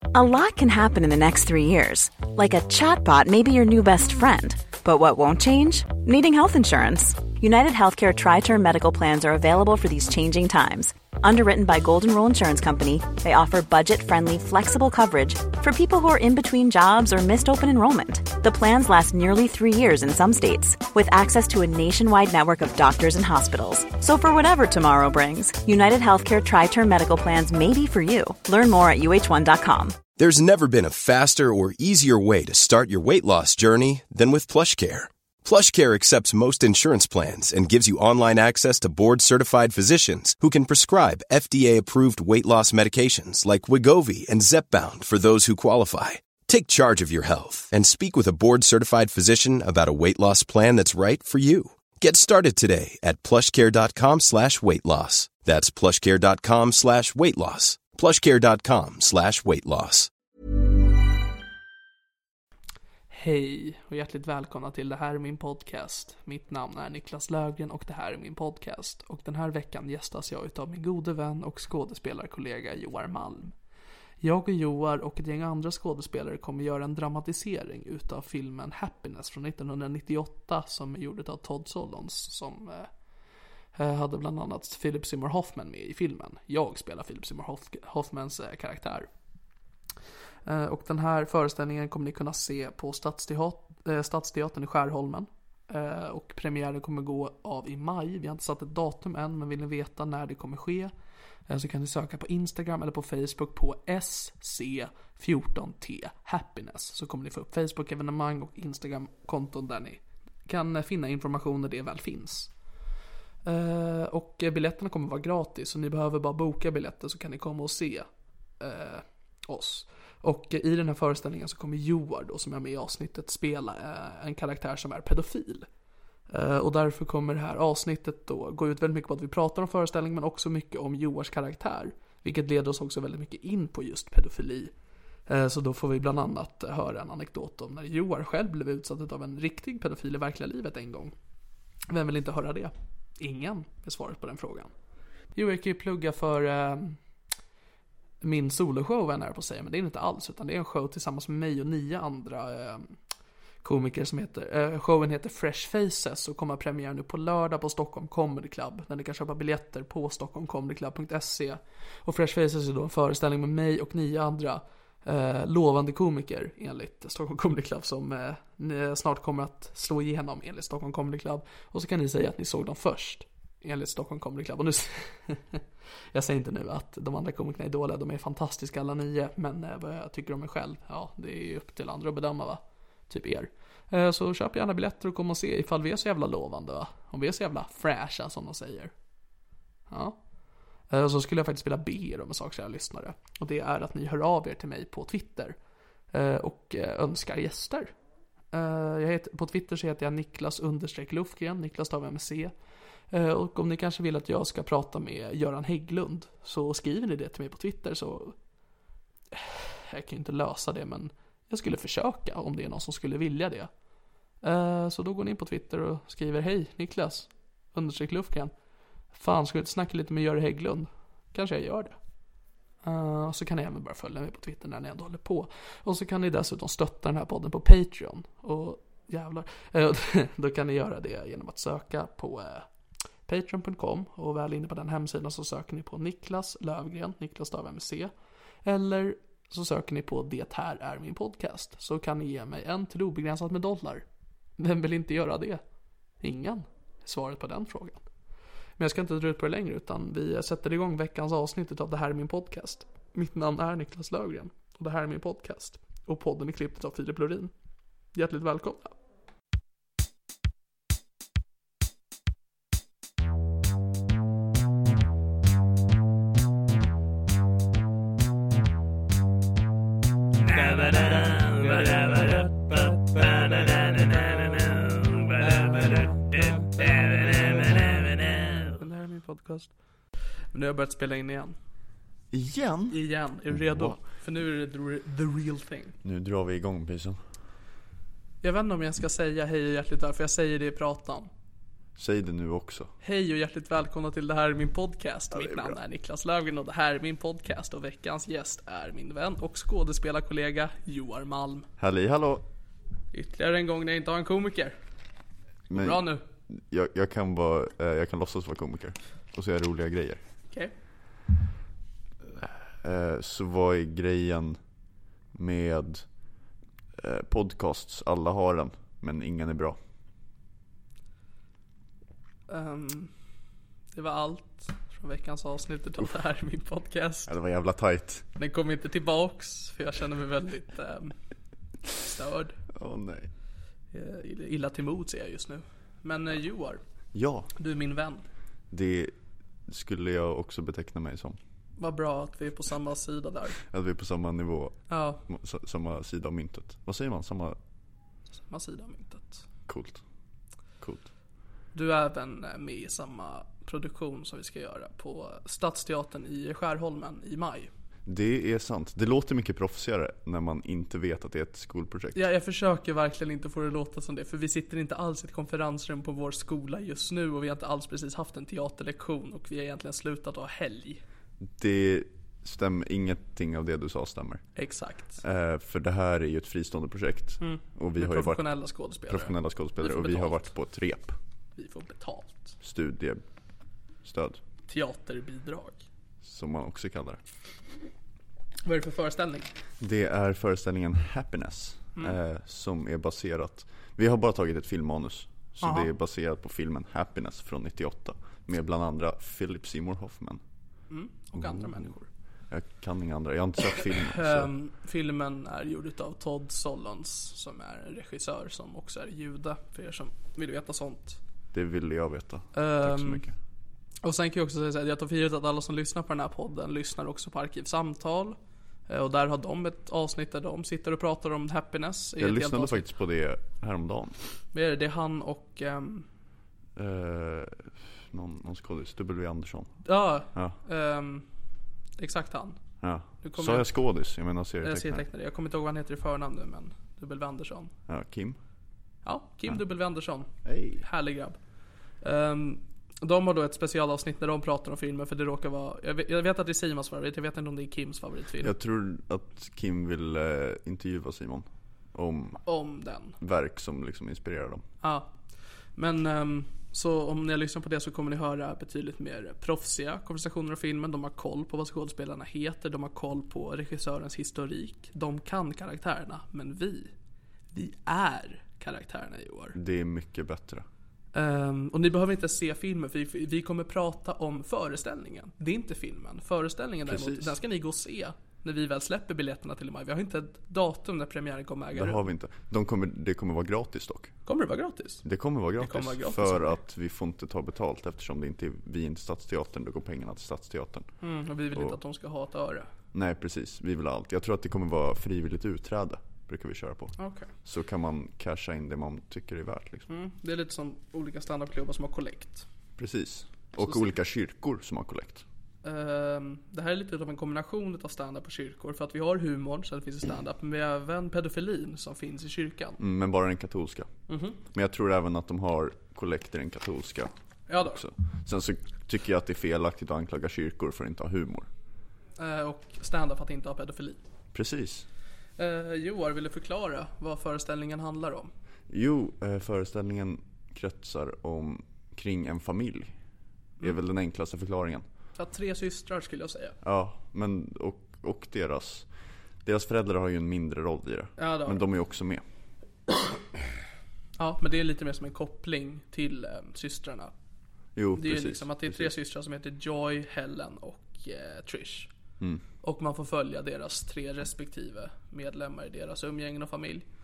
A lot can happen in the next three years. Like a chatbot may be your new best friend. But what won't change? Needing health insurance. United Healthcare Tri Term Medical Plans are available for these changing times. Underwritten by Golden Rule Insurance Company, they offer budget friendly, flexible coverage for people who are in between jobs or missed open enrollment. The plans last nearly three years in some states, with access to a nationwide network of doctors and hospitals. So, for whatever tomorrow brings, United Healthcare Tri Term Medical Plans may be for you. Learn more at uh1.com. There's never been a faster or easier way to start your weight loss journey than with PlushCare. PlushCare accepts most insurance plans and gives you online access to board-certified physicians who can prescribe FDA-approved weight loss medications like Wigovi and Zepbound for those who qualify. Take charge of your health and speak with a board-certified physician about a weight loss plan that's right for you. Get started today at plushcare.com slash weight loss. That's plushcare.com slash weight loss. plushcare.com slash weight loss. Hej och hjärtligt välkomna till Det här är min podcast. Mitt namn är Niklas Lögren och det här är min podcast. Och den här veckan gästas jag utav min gode vän och skådespelarkollega Joar Malm. Jag och Joar och ett gäng andra skådespelare kommer göra en dramatisering utav filmen Happiness från 1998 som är gjord av Todd Solondz som eh, hade bland annat Philip Seymour Hoffman med i filmen. Jag spelar Philip Seymour Hoff- Hoffmans eh, karaktär. Eh, Och den här föreställningen kommer ni kunna se på Stadsteat- eh, Stadsteatern i Skärholmen. Eh, Och premiären kommer gå av i maj. Vi har inte satt ett datum än, men vill ni veta när det kommer ske eh, så kan ni söka på Instagram eller på Facebook på SC14T Happiness. Så kommer ni få upp Facebook-evenemang och Instagram-konton där ni kan eh, finna information när det väl finns. Eh, Och eh, biljetterna kommer vara gratis, så ni behöver bara boka biljetter så kan ni komma och se eh, oss. Och eh, i den här föreställningen så kommer Joar då, som är med i avsnittet, spela eh, en karaktär som är pedofil. Eh, Och därför kommer det här avsnittet då gå ut väldigt mycket på att vi pratar om föreställningen men också mycket om Joars karaktär. Vilket leder oss också väldigt mycket in på just pedofili. Eh, Så då får vi bland annat eh, höra en anekdot om när Joar själv blev utsatt av en riktig pedofil i verkliga livet en gång. Vem vill inte höra det? Ingen är svaret på den frågan. Jo, jag kan ju plugga för eh, min soloshow är jag nära på att säga, men det är det inte alls. Utan det är en show tillsammans med mig och nio andra eh, komiker som heter, eh, showen heter Fresh Faces och kommer att premiär nu på lördag på Stockholm Comedy Club. Där ni kan köpa biljetter på stockholmcomedyclub.se. Och Fresh Faces är då en föreställning med mig och nio andra eh, lovande komiker enligt Stockholm Comedy Club som eh, ni snart kommer att slå igenom enligt Stockholm Comedy Club. Och så kan ni säga att ni såg dem först enligt Stockholm Comedy Club. Och nu, jag säger inte nu att de andra komikerna är dåliga, de är fantastiska alla nio, men eh, vad jag tycker om mig själv, ja, det är ju upp till andra att bedöma va, typ er. Eh, Så köp gärna biljetter och kom och se ifall vi är så jävla lovande va, om vi är så jävla fräscha som de säger. Ja. Eh, Och så skulle jag faktiskt vilja be er om en sak kära lyssnare, och det är att ni hör av er till mig på Twitter eh, och eh, önskar gäster. Eh, Jag heter, på Twitter så heter jag Niklas understreck Lufgren, Niklas stavar jag med C. Eh, Och om ni kanske vill att jag ska prata med Göran Hägglund så skriver ni det till mig på Twitter så eh, jag kan ju inte lösa det men jag skulle försöka om det är någon som skulle vilja det. Eh, Så då går ni in på Twitter och skriver hej Niklas, understreck Lufgren. Fan, ska du inte snacka lite med Göran Hägglund? Kanske jag gör det. Eh, Så kan ni även bara följa mig på Twitter när ni ändå håller på. Och så kan ni dessutom stötta den här podden på Patreon. Och jävlar, eh, då kan ni göra det genom att söka på eh, Patreon.com och väl inne på den hemsidan så söker ni på Niklas Lövgren, Niklas stav med C. Eller så söker ni på Det här är min podcast. Så kan ni ge mig en till obegränsat med dollar. Vem vill inte göra det? Ingen. är Svaret på den frågan. Men jag ska inte dra ut på det längre utan vi sätter igång veckans avsnitt av Det här är min podcast. Mitt namn är Niklas Lövgren och det här är min podcast. Och podden är klippt av Filip Lorin. Hjärtligt välkomna. podcast. Men nu har jag börjat spela in igen. Mm. Igen? Igen, är du redo? Wow. För nu är det the re- the real thing. Nu drar vi igång pysen. Jag vet inte om jag ska säga hej och hjärtligt där, för jag säger det i pratan. Säg det nu också. Hej och hjärtligt välkomna till det här är min podcast. Mitt namn är Niklas Löfgren och det här är min podcast och veckans gäst är min vän och skådespelarkollega Joar Malm. Halli hallå! Ytterligare en gång när jag inte har en komiker. Men Bra nu. Jag, jag kan bara, eh, jag kan låtsas vara komiker. Och säga roliga grejer. Okej. Eh, Så vad är grejen med eh, podcasts? Alla har den, men ingen är bra. Ehm, det var allt från veckans avsnitt av det här är min podcast. Ja, det var jävla tight. Den kom inte tillbaks för jag känner mig väldigt ehm, störd. Åh nej. Eh, Illa till mods är jag just nu. Men eh, Joar, Ja, du är min vän. det skulle jag också beteckna mig som. Vad bra att vi är på samma sida där. Att vi är på samma nivå, Ja, s- samma sida av myntet. Vad säger man? Samma... samma sida av myntet. Coolt. Coolt. Du är även eh, med i samma produktion som vi ska göra på Stadsteatern i Skärholmen i maj. Det är sant. Det låter mycket proffsigare när man inte vet att det är ett skolprojekt. Ja, jag försöker verkligen inte få det att låta som det, för vi sitter inte alls i ett konferensrum på vår skola just nu och vi har inte alls precis haft en teaterlektion och vi har egentligen slutat ha helg. Det stämmer, ingenting av det du sa stämmer. Exakt. Eh, för det här är ju ett fristående projekt. Och vi Vi har ju Mm. varit professionella skådespelare. professionella skådespelare Vi får och vi har betalt. varit på ett rep. Vi får betalt. Studiestöd. Teaterbidrag. Som man också kallar det. Vad är det för föreställning? Det är föreställningen Happiness. Mm. Eh, som är baserat. Vi har bara tagit ett filmmanus. Så Aha. det är baserat på filmen Happiness från 98. Med bland andra Philip Seymour Hoffman. Och andra Mm. människor. Jag kan inga andra. Jag har inte sett filmen. Så. Ehm, filmen är gjord utav Todd Solons som är en regissör som också är jude, för er som vill veta sånt. Det ville jag veta. Tack så Ehm, mycket. Och sen kan jag också säga så här, jag tar för givet att alla som lyssnar på den här podden lyssnar också på Arkivsamtal. Eh, Och där har de ett avsnitt där de sitter och pratar om happiness. i ett Jag helt lyssnade avsnitt. faktiskt på det häromdagen. Vad är det? Det är han och... ehm, Eh, någon någon skådis. W Andersson. ja, Ja. ehm, exakt han. Ja. Nu kommer Sa jag- jag skådis? Jag menar Jag serietecknare. serietecknare. Jag kommer inte ihåg vad han heter i förnamn nu men W Andersson. Ja, Kim. Ja, Kim W Andersson. Hej. Härlig grabb. Ehm, de har då ett specialavsnitt när de pratar om filmen för det råkar vara, jag vet, jag vet att det är Simons favorit, jag vet inte om det är Kims favoritfilm. Jag tror att Kim vill eh, intervjua Simon. Om Om den. verk som liksom inspirerar dem. Ja. Men ehm, så om ni lyssnar på det så kommer ni höra betydligt mer proffsiga konversationer om filmen. De har koll på vad skådespelarna heter, de har koll på regissörens historik. De kan karaktärerna, men vi, vi är karaktärerna i år. Det är mycket bättre. Ehm, och ni behöver inte se filmen, för vi, vi kommer prata om föreställningen. Det är inte filmen. Föreställningen däremot, Precis. den ska ni gå och se när vi väl släpper biljetterna till i maj. Vi har inte ett datum när premiären kommer äga Det har rum. vi inte. De kommer, det kommer vara gratis dock. Kommer det vara gratis? Det kommer vara gratis. kommer vara gratis, för okej. att vi får inte ta betalt eftersom det inte är, vi är inte Stadsteatern. Då går pengarna till Stadsteatern. Mm, och vi vill inte att de ska ha ett öre. Nej precis, vi vill ha allt. Jag tror att det kommer vara frivilligt utträde. Brukar vi köra på. Okej. Så kan man casha in det man tycker är värt. Liksom. Mm, det är lite som olika standupklubbar som har kollekt. Precis. Och olika kyrkor som har kollekt. Ehm, det här är lite av en kombination av standup och kyrkor. För att vi har humorn, så det finns i standup. Men vi har även pedofilin som finns i kyrkan. Mm, Men bara den katolska. Mhm. Men jag tror även att de har kollekt i den katolska Ja då. också. Sen så tycker jag att det är felaktigt att anklaga kyrkor för att inte ha humor. Eh, och standup för att inte ha pedofili. Precis. Uh, Joar, vill du förklara vad föreställningen handlar om? Jo, eh, föreställningen kretsar om, kring en familj. Mm. Det är väl den enklaste förklaringen. Ja, tre systrar skulle jag säga. Ja, men och, och deras, deras föräldrar har ju en mindre roll i det. Ja, det har men de. de är ju också med. Ja, men det är lite mer som en koppling till um, systrarna. Jo, Det är precis. ju liksom att det är tre systrar som heter Joy, Helen och eh, Trish. Mm. Och man får följa deras tre respektive medlemmar i deras umgängen och familj.